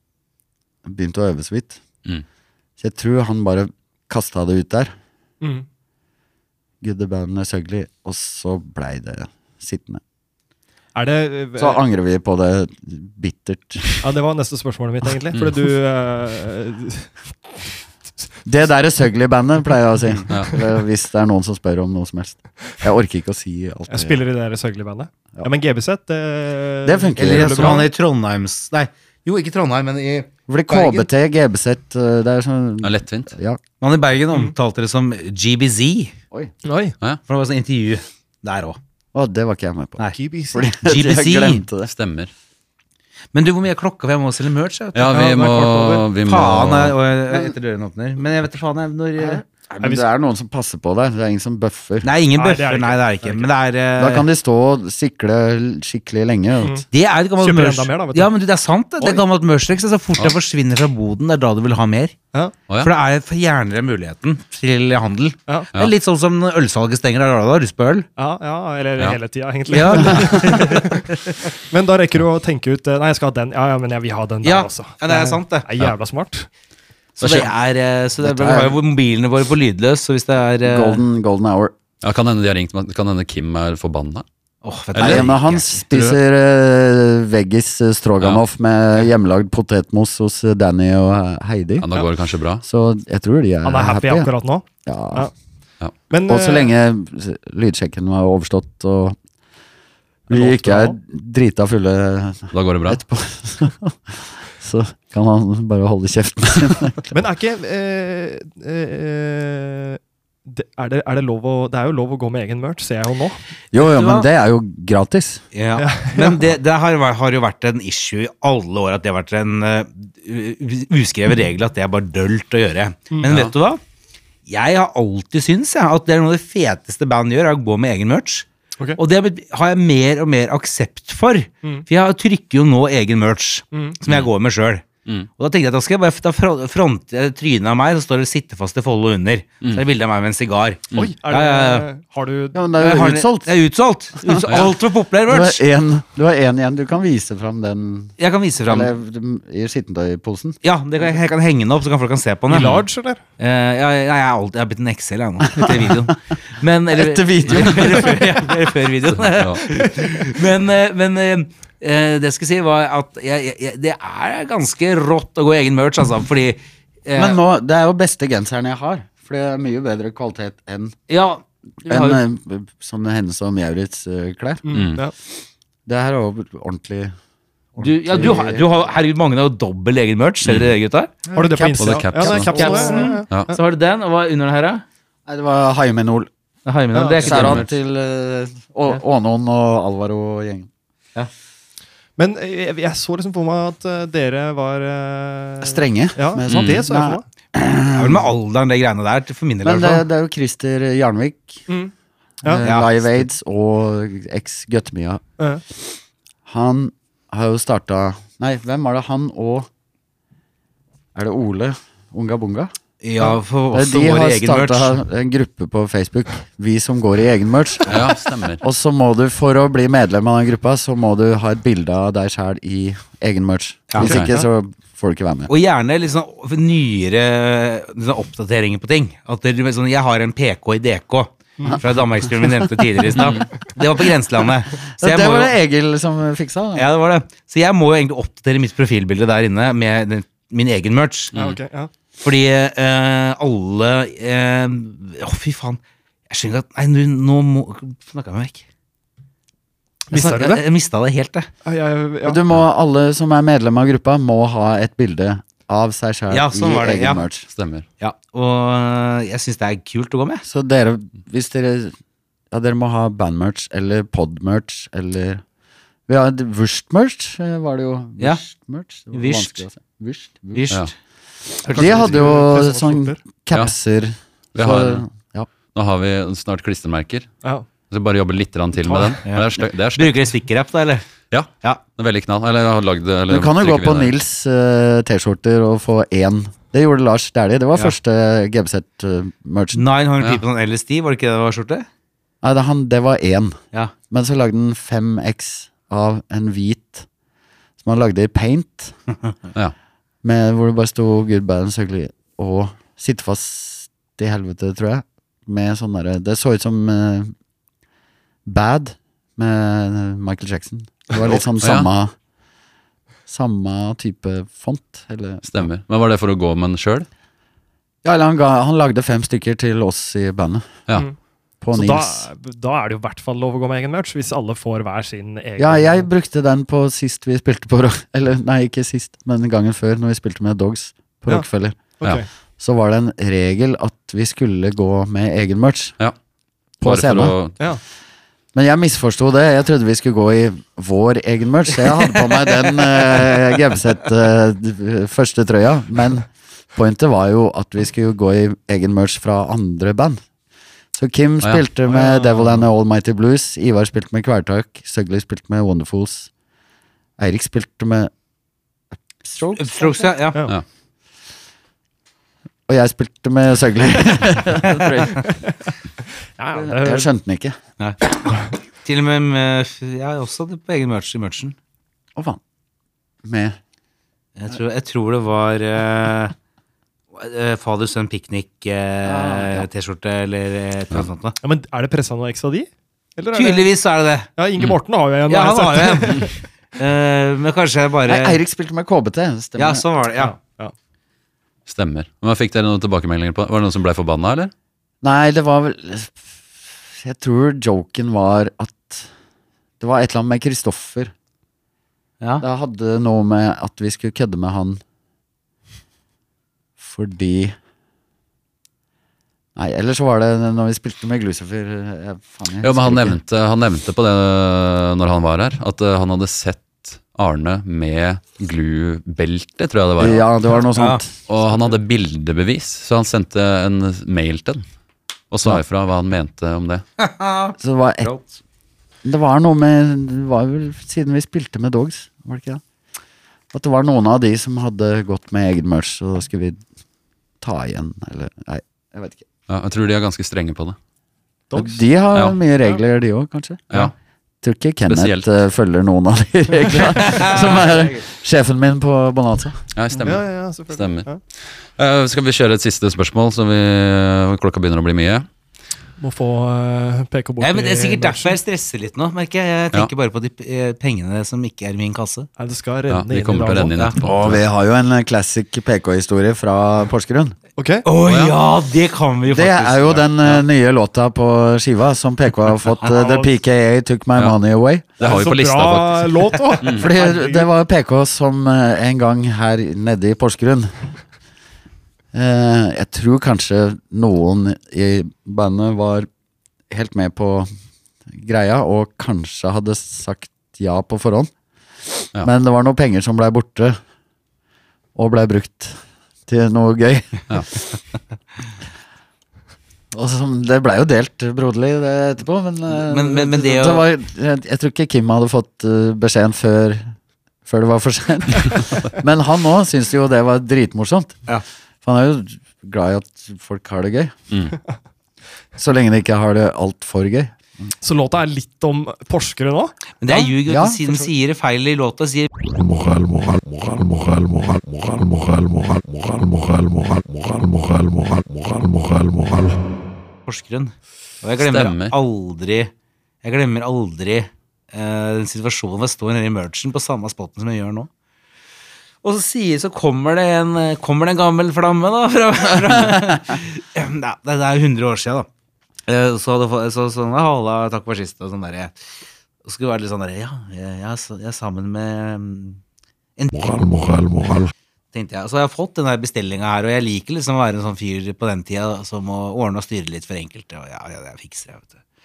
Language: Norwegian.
begynt å øve så vidt. Mm. Så jeg tror han bare kasta det ut der. Mm. Guddebandet Søgli. Og så blei det sittende. Er det eh, Så angrer vi på det bittert. Ja, det var neste spørsmålet mitt, egentlig. Fordi du eh, Det der er Søgli-bandet, pleier jeg å si. Ja. Eh, Hvis det er noen som spør om noe som helst. Jeg orker ikke å si alt. jeg eh, spiller i det der Søgli-bandet. Ja. Ja. men GBZ det, eh, Det funker. det Eller ble som bra. han i Trondheims Nei, jo, ikke Trondheim, men i Fordi Bergen. KBT, GBZ, eh, det er sånn Det er lettvint. Ja. Han i Bergen omtalte det som GBZ, Oi. Oi. for det var sånn intervju der òg. Å, det var ikke jeg med på. Nei. Fordi GBC. jeg glemte det. Stemmer. Men du, hvor mye er klokka? For jeg må selge merch. jeg vet du. Ja, vi det er må, kvart over. vi må Faen, jeg, og jeg, etter dørene åpner. Men jeg vet ikke faen jeg, når Nei, men det er noen som passer på der. Det er ingen som bøffer. Nei, ingen Nei, det bøffer. er det Nei, det er det ikke. Men det er eh, Da kan de stå og sikle l- skikkelig lenge. vet du. Det er et gammelt Kjøper merch. enda mer da, vet du. ja, men du, det er sant. Det Det er et gammelt merch-triks. Så fort det forsvinner fra boden, det er da du vil ha mer. Ja. Å, ja. For det er fjerner det muligheten til handel. Ja. Det er litt sånn som når ølsalget stenger, det er da du har lyst på øl. Ja, ja, eller Ja. hele tida, egentlig. Ja, Men da rekker du å tenke ut eh, Nei, jeg skal ha den. Ja, ja, men jeg vil ha den der ja. også. ja, det er sant, det. Det er jævla smart. Så det er, eh, så det er, vi har jo mobilene våre på lydløs, så hvis det er eh, Golden, golden hour. ja, Kan hende de har ringt meg. Kan hende Kim er forbanna. åh, vet du, Nei, det men liker han jeg. spiser eh, veggis eh, stroganoff med hjemmelagd potetmos hos eh, Danny og eh, Heidi. Ja, da går det kanskje bra. Så jeg tror de er, Han er happy ja. akkurat nå. Ja. Men, Og så eh, lenge s- lydsjekken var overstått og vi låt ikke fra er drita fulle Da går det bra. etterpå, så kan han bare holde kjeften sin. men er ikke eh, eh, det, er, det, er det lov å Det er jo lov å gå med egen merch, ser jeg jo nå. Jo, jo, Du men har- det er jo gratis. Ja. Men det, det har, vært- har jo vært en issue i alle år at det har vært en eh, u- uskrevet regel at det er bare dølt å gjøre. Mm. Men vet du hva? Jeg har alltid syntes jeg, at det er noe av det feteste band gjør, er å gå med egen merch. Ok. Og det har blitt- har jeg mer og mer aksept for. Mm. For jeg trykker jo nå egen merch, som jeg går med sjøl. Mm. Og da tenkte jeg at da skal jeg bare da fron- fronte trynet av meg, så står det 'sitte fast i Follo' under. Mm. Så er det bilde av meg med en sigar. Oi, er det, Ja, ja, ja. Har du Ja, men det er Jeg har jo den- utsolgt. Det er utsolgt. Utsolgt. Altfor populær Du merch. har én- Du har én igjen. Du kan vise fram den Jeg kan vise fram. eller, mm, i skittentøyposen. Ja, det kan, jeg kan henge den opp, så kan folk kan se på den. i large, eller? Eh, ja, jeg, jeg, er alltid, jeg har blitt en Excel jeg nå, etter videoen. Men, eller, Etter videoen. eller, før, ja, eller før videoen. Ja. Men, eh, men eh, eh, det jeg skulle si, var at jeg, jeg- jeg, det er ganske rått å gå i egen merch, altså, fordi eh, Men nå, det er jo beste genseren jeg har. For det er mye bedre kvalitet enn Ja. vi har enn jo- eh, sånne hennes og Mjauritz eh, klær. Mm. Ja. Det her er jo ordentlig du, ja, du, har- du har herregud, mange har jo dobbel egen merch, ser dere det, gutta? Har du det på Caps. Insta? Og det er Ja, det capsen, er capsen. Capsen. ja, ja, ja. Så har du den, og hva er under den her, da? Nei, det var Haimenol. Det har jeg med den, Det er ikke Særan dobbel merch. til eh, Å- Ånon og Alvaro og gjengen. Men eh, jeg, jeg så liksom for meg at eh, dere var eh, Strenge. Ja, med sånt. det så jeg for Nei, meg. Det er vel med alderen, det greiene der, til- for min del. i Men hvert det, fall. det er jo Christer Jarnvik, Mm. Ja. eh, Ja. Live Aids og eks Gøttemia. Ja. Han har jo starta Nei, hvem var det? Han og Er det Ole Unga Bunga? Ja, for oss De og har vår egen merch. starta en gruppe på Facebook, Vi som går i egen merch. ja, stemmer. Og så må du, for å bli medlem av den gruppa, så må du ha et bilde av deg sjæl i egen merch. Ja, Hvis ok. ikke, så får du ikke være med. Og gjerne litt sånn for nyere litt sånn oppdateringer på ting. At det, er sånn, jeg har en PK i DK fra Danmarksturen vi nevnte tidligere i stad. Det var på Grenselandet. Så jeg Ja, det må var jo, det Egil som fiksa. da. ja, det var det. Så jeg må jo egentlig oppdatere mitt profilbilde der inne med den, min egen merch. Ja, ok, ja. Fordi eh, alle eh, Å, fy faen. Jeg skjønner ikke at Nei, nå, nå må Snakka jeg meg vekk. Jeg Mistet snakket- du det? Jeg mista det helt, jeg. Ja, ja, ja. Og Du må, alle som er medlem av gruppa, må ha et bilde av seg sjæl Ja, i sånn var det, egen ja. merch. stemmer. Ja, og eh, jeg syns det er kult å gå med. Så dere, hvis dere Ja, dere må ha bandmerch eller podmerch eller Vi har et Wurst-merch, eh, var det jo. Ja. Wurst-merch. det var Wurst. vanskelig å si. Wurst. Vyrst. Ja. De hadde Kanskje vi jo skulle presse sånn oss fortere. capser. Vi så- har- ja. Nå har vi snart klistremerker. Ja. Så bare jobbe litt grann til med den. Ja. Men Det er stø- det er stø- Bruker dere stikkrapp, da, eller? Ja. Ja. det er veldig knall. Eller jeg har lagd eller Du kan jo gå trykker på vi det. Nils eh, T-skjorter og få én. Det gjorde Lars Dæhlie. Det var Ja. første eh, GBZ-merchant. 900 Ja. people on LSD, var det ikke det det var skjorte? Nei, det, han, det var én. Ja. Men så lagde han 5X av en hvit som han lagde i paint. Ja. Med, hvor det bare sto 'Good balance ugly' og 'Sitte fast i helvete', tror jeg. Med sånn derre Det så ut som eh, Bad med Michael Jackson. Det var litt sånn Ja. samme Samme type font. Eller, Stemmer. Men var det for å gå med den sjøl? ja, eller han, ga, han lagde fem stykker til oss i bandet. Ja. Mm. På Så da, Nils. da er det jo i hvert fall lov å gå med egen merch, hvis alle får hver sin egen. Ja, jeg brukte den på sist vi spilte på Rock... Eller nei, ikke sist, men gangen før, når vi spilte med Dogs på Ja. Rockefeller. Ok. Ja. Så var det en regel at vi skulle gå med egen merch Ja. på scenen. å Ja. Men jeg misforsto det. Jeg trodde vi skulle gå i vår egen merch, så jeg hadde på meg den uh, eh, første trøya. Men pointet var jo at vi skulle gå i egen merch fra andre band. Så Kim Å ja. spilte med Å ja. Devil and the Almighty Blues, Ivar spilte med Kvelertak, Søgli spilte med Wonderfools, Eirik spilte med Strokes, Strokes, ja. ja. og jeg spilte med Søgli. Ja, ja, Jeg det, skjønte den ikke. Til og med med Jeg har også det på egen merch i merchen. Å, faen. Med Jeg tror, jeg tror det var eh, eh, Fader sønn Ah, ja. piknik-T-skjorte eller eh, et eller annet sånt. Da. ja, men er det pressa noe ekstra di? Eller er det- Tydeligvis er det det. Ja, Inge Morten har jo en. Ja, har jeg han har jo sett. en. Eh, men kanskje jeg bare Nei, Eirik spilte med KBT. Stemmer. Ja, det. sånn var det. Ja. Ja. Stemmer. Men Fikk dere noen tilbakemeldinger på det? Var det noen som ble forbanna, eller? Nei, det var vel Jeg tror joken var at Det var et eller annet med Kristoffer. Ja. Det hadde noe med at vi skulle kødde med han fordi Nei, eller så var det når vi spilte med Glucifer jeg, faen, jeg Ja, men han husker ikke. nevnte, han nevnte på det øh, når han var her, at eh, han hadde sett Arne med glubelte, tror jeg det var. Ja, det var noe sånt. Og han hadde bildebevis, så han sendte en mail til den. Og sa ifra hva han mente om det. Så det var, et, det var noe med Det var vel siden vi spilte med Dogs, var det ikke det? At det var noen av de som hadde gått med egen merch, og da skulle vi ta igjen, eller Nei, jeg vet ikke. Ja, jeg tror de er ganske strenge på det. Dogs. De har Ja. mye regler, de òg, kanskje. Ja, Tror ikke Kenneth Spesielt. eh, følger noen av de reglene. som er sjefen min på Bonanza. ja Ja, stemmer. ja, ja, selvfølgelig. Stemmer. Ja. Eh, skal vi kjøre et siste spørsmål, så vi, øh, klokka begynner å bli mye? Må få eh, PK bort Nei, men Det er sikkert i merchen. derfor jeg stresser litt nå. merker Jeg Jeg tenker bare på de eh, pengene som ikke er i min kasse. Nei, det skal Ja, renne vi inn i kommer til å dag renne inn etterpå. Og vi har jo en eh, classic PK-historie fra Porsgrunn. også. Ok, Å ja, det kan vi jo Det faktisk. er jo den eh, nye låta på skiva som PK har fått. eh, The PKA Took My Ja. Money Away. Det har vi så på lista, bra faktisk. låt òg! Mm. Fordi det var PK som eh, en gang her nede i Porsgrunn eh, Jeg tror kanskje noen i bandet var helt med på greia og kanskje hadde sagt ja på forhånd. Ja. Men det var noen penger som blei borte, og blei brukt til noe gøy. Ja. Og som, det blei jo delt broderlig det etterpå, men, eh, Men- men- men det å- var, jeg, jeg tror ikke Kim hadde fått eh, beskjeden før, før det var for sent. men han òg syntes jo det var dritmorsomt. Ja. For han er jo glad i at folk har det gøy. Mm. Så lenge de ikke har det altfor gøy. Så låta er litt om Porsgrunn òg? Men det er ljug. Ja, Ja, siden sier det feil i låta. Sier المغال مغال مغال مغال مغال مغال مغال مغال مغال مغال مغال مغال مغال مغال مغال مغال Porsgrunn. Og jeg glemmer Stemmer. aldri Jeg glemmer aldri eh, den situasjonen hvor jeg står nede i merchen på samme spotten som jeg gjør nå. Og så sier så kommer det en eh, Kommer det en gammel flamme, da? Fra, fra, Nei, det, det er jo 100 år siden, da. Eh, Så hadde fått så, sånn ja, Halla, takk for sist, og sånn derre. Og så skulle det være litt sånn derre Ja, jeg, jeg, er s- jeg er sammen med mm, مغال مغال مغال tenkte jeg. Så har jeg fått den bestillinga her, og jeg liker liksom å være en sånn fyr på den tida som å ordne og styre litt for enkelte. Og ja, ja, jeg fikser det, vet du.